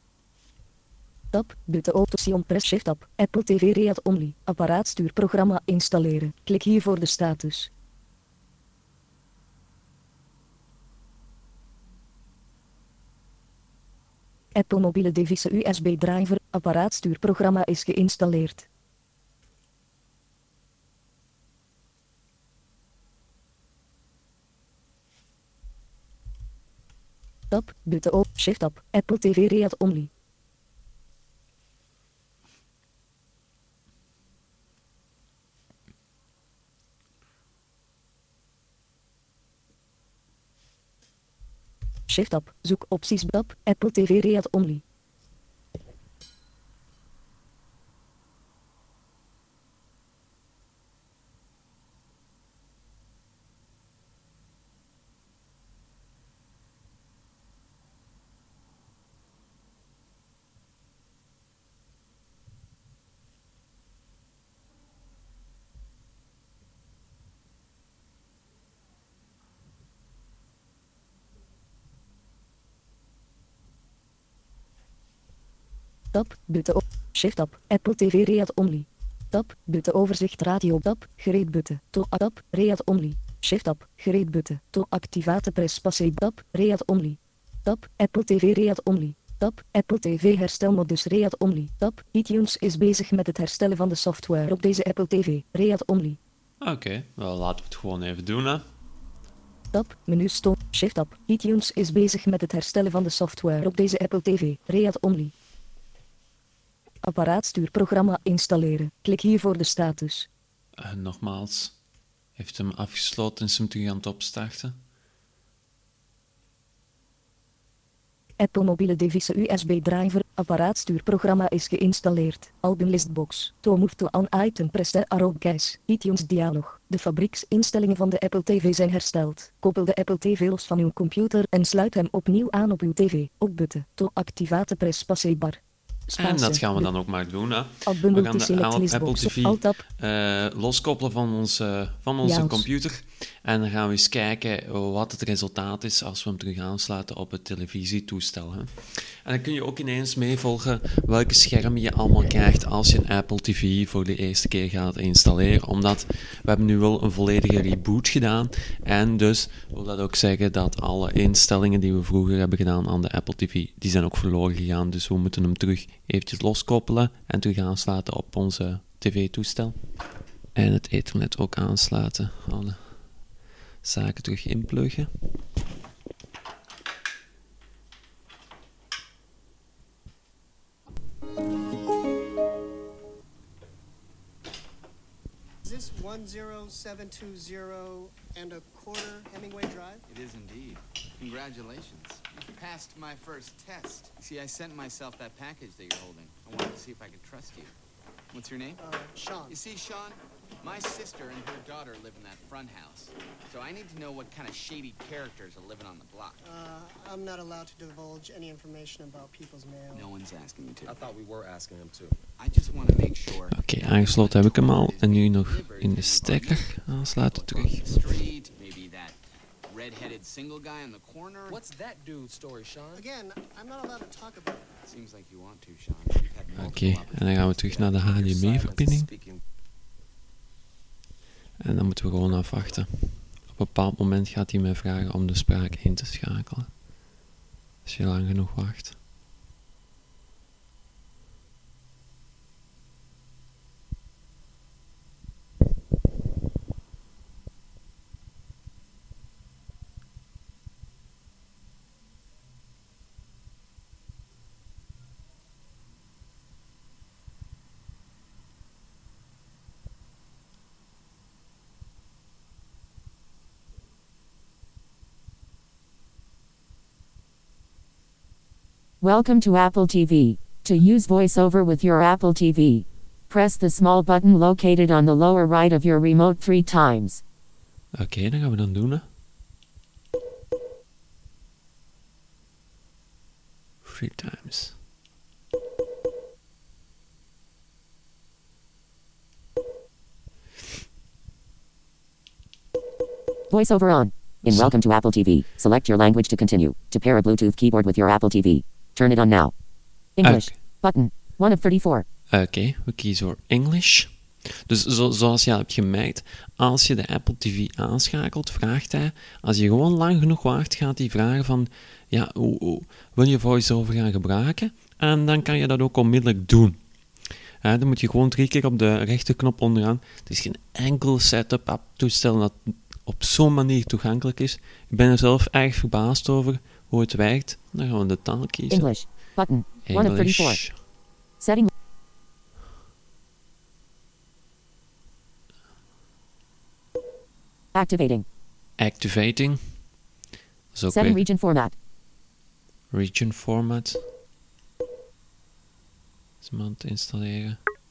Tab, button option press shift tab. Apple TV Read Only. Apparaatstuurprogramma installeren. Klik hier voor de status. Apple mobiele device USB driver. Apparaatstuurprogramma is geïnstalleerd. Tab, button op, shift tab. Apple TV Read Only. Shift tab, zoek opties tab, Apple TV Read Only. Tab, button op, shift tab, Apple TV Read Only. Tab, button overzicht radio tab, gereed button, to tab, Read Only. Shift tab, gereed button, to activate press passé tab, Read Only. Tab, Apple TV Read Only. Tab, Apple TV herstelmodus Read Only. Tab, iTunes is bezig met het herstellen van de software op deze Apple TV, Read Only. Oké, wel laten we het gewoon even doen, hè. Tab, menu stop, shift tab, iTunes is bezig met het herstellen van de software op deze Apple TV, Read Only. Apparaatstuurprogramma installeren. Klik hier voor de status. Uh, nogmaals, heeft hem afgesloten en is hem terug aan het opstarten. Apple mobiele device USB driver. Apparaatstuurprogramma is geïnstalleerd. Albumlistbox. To move to an item press the arrow keys. iTunes dialog. De fabrieksinstellingen van de Apple TV zijn hersteld. Koppel de Apple TV los van uw computer en sluit hem opnieuw aan op uw TV. Op button. To activate press passé bar. En dat gaan we dan ook maar doen. Hè. We gaan de Apple TV eh, loskoppelen van, ons, eh, van onze computer. En dan gaan we eens kijken wat het resultaat is als we hem terug aansluiten op het televisietoestel. Hè. En dan kun je ook ineens meevolgen welke schermen je allemaal krijgt als je een Apple TV voor de eerste keer gaat installeren. Omdat we hebben nu wel een volledige reboot gedaan. En dus wil dat ook zeggen dat alle instellingen die we vroeger hebben gedaan aan de Apple TV, die zijn ook verloren gegaan. Dus we moeten hem terug eventjes loskoppelen en terug aansluiten op onze tv-toestel. En het ethernet ook aansluiten. Zaken terug inpluggen. Is this 10720 and a quarter Hemingway Drive? It is indeed. Congratulations. You passed my first test. See, I sent myself that package that you're holding. I wanted to see if I could trust you. What's your name? Uh, Sean. You see, Sean, my sister and her daughter live in that front house. So I need to know what kind of shady characters are living on the block. Uh, I'm not allowed to divulge any information about people's mail. No one's asking me to. I thought we were asking him to. I just want to make sure. Oké, aangesloten heb ik hem al. En nu nog in de stekker aansluiten terug. Street, maybe that red-headed single guy on the corner. What's that dude's story, Sean? Again, I'm not allowed to talk about it. Seems like you want to, Sean. You've had Oké, multiple en dan gaan we terug naar de HDMI-verbinding. En dan moeten we gewoon afwachten. Op een bepaald moment gaat hij mij vragen om de spraak in te schakelen. Als je lang genoeg wacht. Welcome to Apple TV. To use VoiceOver with your Apple TV, press the small button located on the lower right of your remote three times. Oké, dan gaan we dan doen. Hè. Three times. VoiceOver on. In Welcome to Apple TV, select your language to continue. To pair a Bluetooth keyboard with your Apple TV, turn it on now. English. Button. 1 of 34. Oké, we kiezen voor English. Dus zo, zoals je al hebt gemerkt, als je de Apple TV aanschakelt, vraagt hij, als je gewoon lang genoeg wacht, gaat hij vragen van, ja, hoe- wil je VoiceOver gaan gebruiken? En dan kan je dat ook onmiddellijk doen. Hè, dan moet je gewoon drie keer op de rechterknop onderaan. Het is geen enkel setup toestel dat op zo'n manier toegankelijk is. Ik ben er zelf erg verbaasd over hoe het werkt. Dan gaan we de taal kiezen. English. Button. 1 of 34. English. Setting. Activating. Activating. Setting weer region format. region format. Aan installeren.